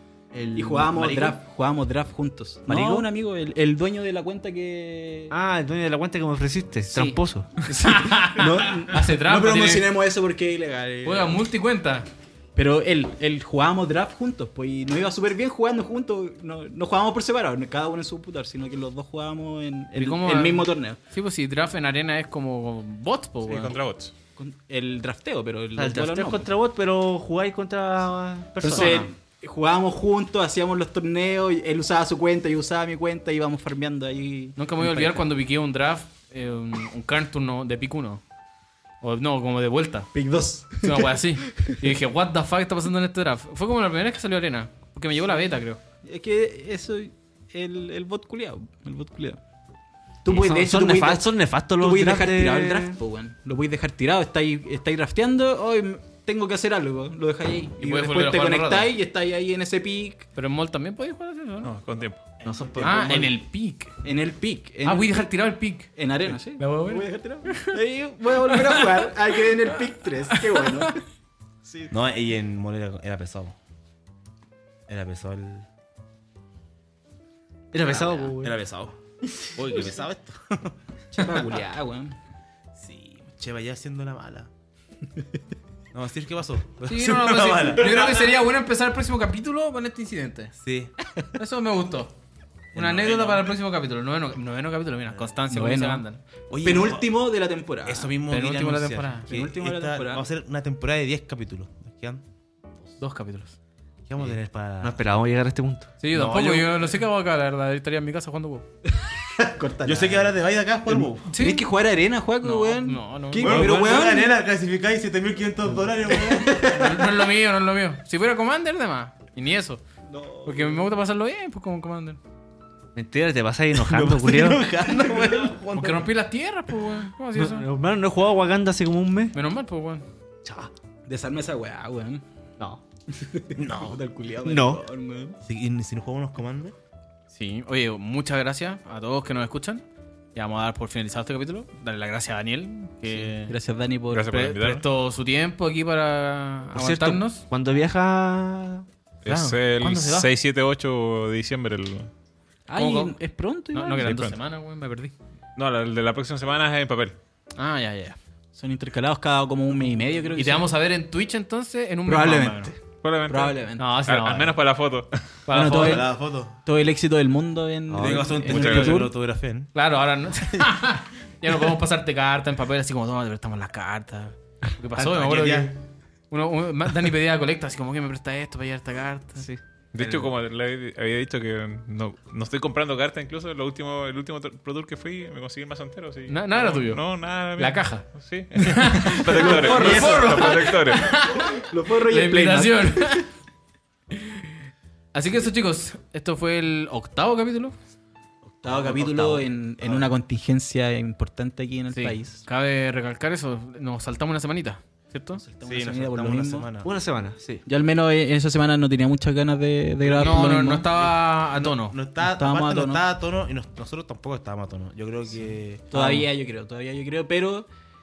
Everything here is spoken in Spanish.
El Y jugábamos marico. draft, jugábamos draft juntos. ¿Marico? No, un amigo, el, el dueño de la cuenta que. Ah, el dueño de la cuenta que me ofreciste. Tramposo. no, Hace trampa, No promocionemos eso porque es ilegal. eh. Juega multicuenta. Pero él, él jugábamos draft juntos, pues y nos iba súper bien jugando juntos. No, no jugábamos por separado, cada uno en su putar, sino que los dos jugábamos en ¿Y el, cómo el va? mismo torneo. Sí, pues si draft en arena es como bots, pues, Sí, contra bots. Con- El drafteo, pero el, O sea, el los duelos drafteo no, es pues. contra bot, pero jugáis contra personas. Entonces jugábamos juntos, hacíamos los torneos, y él usaba su cuenta, yo usaba mi cuenta, y íbamos farmeando ahí. Nunca me voy a olvidar cuando piqué un draft, eh, un, un turn turno de pick 1. O no, como de vuelta. Pick 2. Sí, Una wea así. Y dije, what the fuck está pasando en este draft. Fue como la primera vez que salió arena. Porque me llegó la beta, creo. Es que eso, el, el bot culiado, el bot culiado. Tú Sí, puedes, son, de hecho, son tú puedes- nefastos, son nefastos Lo los voy a drafts dejar de- tirado el draft, po, weón. Lo voy a dejar tirado, estáis estáis drafteando, hoy m- tengo que hacer algo, lo dejáis ahí. Y Y, puedes volver a después te jugar un conectáis y estáis ahí en ese pick, Pero en mall también podéis jugar así, ¿no? No, con tiempo. No son por- ah, por- en el pick. en el pick. En, Ah, voy a dejar tirado el pick. en arena, sí. La voy a Lo ver. dejar tirado. Ahí voy a volver a jugar. Ah, quedé en el pick 3, qué bueno. No, y en Mole era, era pesado. Era pesado el. Era pesado, po, weón. Era pesado. Uy, qué pesado esto. Chapa culiada, weón. Sí, che, vaya haciendo la mala. No, decir qué pasó. Sí, no, no, no, sí. Yo creo que sería bueno empezar el próximo capítulo con este incidente. Sí. Eso me gustó. Una El noveno. anécdota para el próximo capítulo. Noveno, noveno capítulo, mira, Constancia, como Noveno. se andan. Oye, Penúltimo de la temporada. Eso mismo Penúltimo de quería la anunciar, temporada. que Penúltimo de la esta temporada. Va a ser una temporada de 10 capítulos. Nos quedan- Dos capítulos. ¿Qué vamos a tener para.? No esperábamos llegar a este punto. Sí, yo No, tampoco. yo- yo... no sé qué hago acá, la verdad. Estaría en mi casa jugando WoW. Cortala. Yo sé que ahora te vais de acá, Juanmo. Sí. Tienes que jugar arena, Juaco, No, weón. no, no. ¿Qué? No, Pero, weón. nena, clasificáis 7500 dólares, weón. no es lo mío, no es lo mío. Si fuera Commander, demás. Y ni eso. Porque me gusta pasarlo bien, pues como Commander. Mentira, te vas a ir enojando, culiao. Porque rompí las tierras, pues, weón. ¿Cómo así eso? No, hermano, no he jugado a Wakanda hace como un mes. Menos mal, pues, weón. Chao. Desarma esa weá, weón. No. No. No. Si, y si no jugamos unos comandos. Sí, oye, muchas gracias a todos que nos escuchan. Ya vamos a dar por finalizado este capítulo. Darle las gracias a Daniel, que Gracias, Dani, por. Gracias por pre- invitarme. prestó su tiempo aquí para Por cierto, aguantarnos. cuando viaja... Es Claro. el ¿Cuándo se va? 6, 7, 8 de diciembre. el- Ay, ¿Cómo, cómo? es pronto, No, igual. no, que eran Sí, dos pronto. semanas, weón, me perdí. No, la- el de la próxima semana es en papel. Ah, ya, ya. ya. Son intercalados cada como un mes y medio, creo que Y te son. vamos a ver en Twitch entonces en un mes más, Probablemente. mano. Probablemente. Probablemente. No, así Al, no, al eh. menos para la foto. Para la foto. Bueno, todo el- La foto. Todo el éxito del mundo en. Tengo que hacer un en el test de Pro la Tour. autografía, ¿eh? Claro, ahora no. ya no podemos pasarte cartas en papel, así como, toma, te prestamos las cartas. ¿Qué pasó? Ah, me acuerdo ya. que uno, uno- Dani pedía colecta, así como que me presta esto para llevar esta carta. Sí. De hecho, como le había dicho que no, no estoy comprando cartas, incluso lo último, el último Pro Tour que fui me conseguí el mazo entero. así. Na- nada era No, tuyo. No, nada. La mío. caja. Sí. protectores. forros, Los forros. los protectores. Lo puedo La reír invitación. así que eso, chicos, esto fue el octavo capítulo. Octavo capítulo en, en una contingencia importante aquí en el Sí. país. Cabe recalcar eso, nos saltamos una semanita, ¿cierto? Estamos Sí, en nos Sanidad por lo saltamos una mismo. semana. Una semana, sí. Yo al menos eh, en esa semana no tenía muchas ganas de, de grabar. No, lo no, mismo. no estaba a tono. No está, Estábamos aparte a tono. no estaba a tono y nos- nosotros tampoco estábamos a tono. Yo creo que. Todavía yo creo, todavía yo creo, pero